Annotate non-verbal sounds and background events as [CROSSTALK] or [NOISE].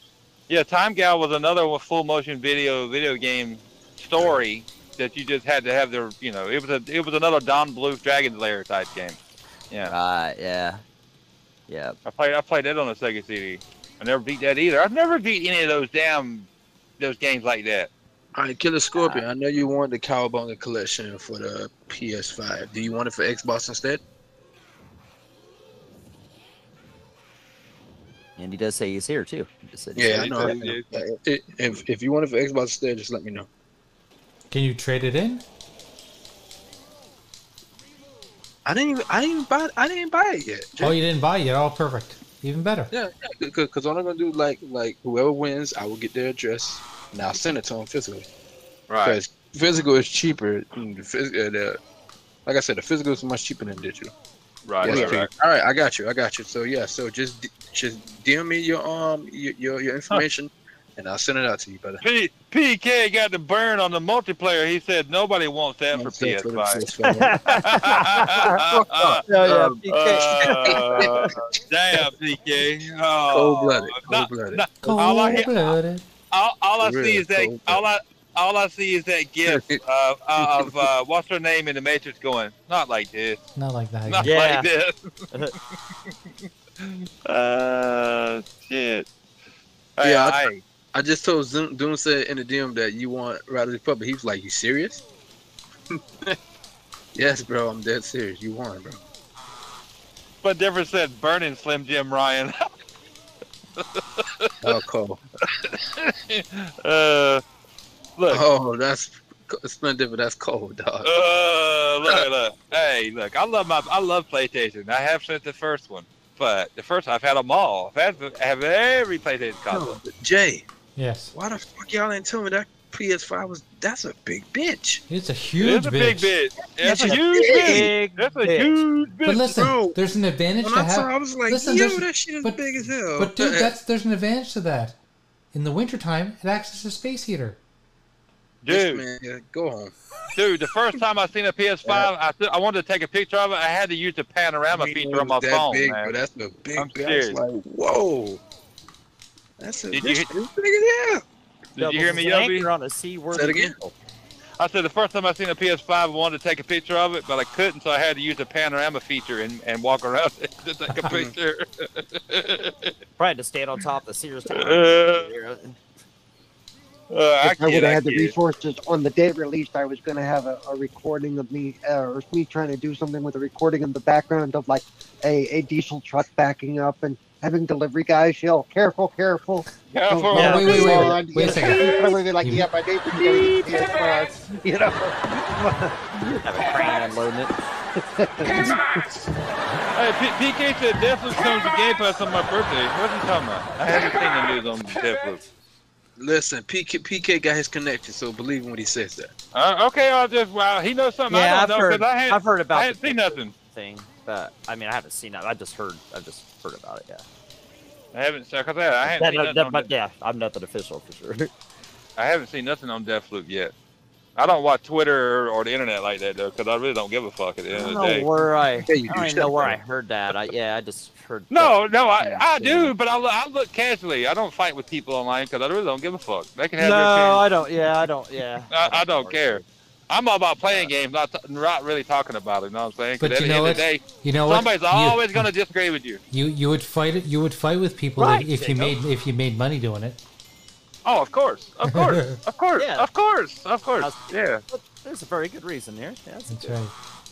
Yeah, Time Gal was another one- full motion video video game story that you just had to have their you know it was a it was another Don Bluth Dragon's Lair type game. Yeah. Right, yeah. Yeah. I played I played that on the Sega CD. I never beat that either. I've never beat any of those damn those games like that. All right, Killer Scorpion, I know you want the Cowabunga collection for the PS5. Do you want it for Xbox instead? And he does say he's here too. He just said he's Yeah, I here. know. I know. Like, If, if you want it for Xbox instead, just let me know. Can you trade it in? I didn't even I didn't even buy I didn't buy it yet. Oh, you didn't buy it. All perfect. Even better. Yeah, because all I'm gonna do like like whoever wins, I will get their address and I'll send it to them physically. Because physical is cheaper. than the phys- uh, the- like I said, the physical is much cheaper than digital. Right, Yes, King. All right, I got you. I got you. So yeah, so just d- just deal me your um your your, your information, and I'll send it out to you, brother. P- PK got the burn on the multiplayer. He said nobody wants that for Send it to the PS5. PS5. [LAUGHS] Yeah, yeah, Um, Uh, damn, PK. Oh, Cold-blooded, not- cold-blooded. not- all I, hear- Cold-blooded. all, all I Real see is that cold-blooded. all I all I see is that [LAUGHS] gift of, of uh, what's her name in the Matrix going. Not like this. Not like that. Not again. Yeah. like this. [LAUGHS] uh, shit. Hey, Yeah, I- I- I just told Zoom, Doom said in the DM that you want Riley the Puppet. He was like, "You serious?" [LAUGHS] yes, bro. I'm dead serious. You won, bro. But difference said burning Slim Jim Ryan. [LAUGHS] Oh, cool. uh, look, Oh, that's splendid, but that's cold, dog. uh, look, look. Hey, look. I love my. I love PlayStation. I have since the first one. But the first, I've had them all. I've had I have every PlayStation console. No, but Jay, Yes. why the fuck y'all didn't tell me that PS5 was? That's a big bitch. It's a It huge is a big bitch. bit. It's a It's a huge big bit. That's a bitch. huge bit. But listen, bro. there's an advantage When to I saw, have. I was like, Listen, "Yo, there's- that shit is but- big as hell." But [LAUGHS] dude, that's there's an advantage to that. In the wintertime, it acts as a space heater. This Dude, man, yeah, go home. dude, the first time I seen a PS5, I, took- I wanted to take a picture of it. I had to use the panorama It feature was on my that phone, big, man. But that's a big. I'm bitch. I was serious. like, whoa. That's a Did this you- shit is big as hell. Did you hear me, Doubles Yobi? anchor on a C-word. Say it again? I said the first time I seen a PS5, I wanted to take a picture of it, but I couldn't, so I had to use the panorama feature and, and walk around [LAUGHS] it to take [LAUGHS] a picture. Probably had to stand on top of the Sears Tower. uh, uh, I, If I would kid, have I had the kid. resources on the day it released, I was going to have a, a recording of me uh, or me trying to do something with a recording in the background of like a, a diesel truck backing up and having delivery guys yell, "Careful, careful!" Yeah, for Yeah, [LAUGHS] a- wait, wait, wait, Oh, wait, wait a second. [LAUGHS] I would be like, You- "Yeah, my neighbor's getting [LAUGHS] a PS5," [LAUGHS] you know. Have a crane unloading it. Hey, P- PK said Deathloop comes to Game Pass on my birthday. What's he talking about? I haven't seen the news on Deathloop. Listen, PK, PK got his connection, so believe him when he says that. Uh, okay, I'll just, wow, he knows something Yeah, I I've don't know, heard. 'cause I hadn't, I've heard about. I hadn't the seen nothing. thing, but I mean, I haven't seen it. I just heard. I just heard about it. Yeah. I haven't, cause I, I That- haven't seen that- nothing on but yeah, I'm nothing official for sure. I haven't seen nothing on Deathloop yet. I don't watch Twitter or the internet like that though, because I really don't give a fuck at the I end don't of know the day. where I. I Yeah, you do don't even shut know where up. I heard that. I, yeah, I just heard. No, no, I, Yeah. I do, but I, lo- I look casually. I don't fight with people online because I really don't give a fuck. They can have No, their I don't. Yeah, I don't. Yeah. I- I don't care. I'm all about playing games, not t- not really talking about it. You know what I'm saying? 'Cause But at you the know end of the what? day, You know what? somebody's You- always going to disagree with you. You you would fight it. You would fight with people Right, if, if you Jacob. made if you made money doing it. Oh, of course, [LAUGHS] of course, of course, Yeah. of course, of course. Yeah, There's a very good reason here. Yeah, that's, That's good.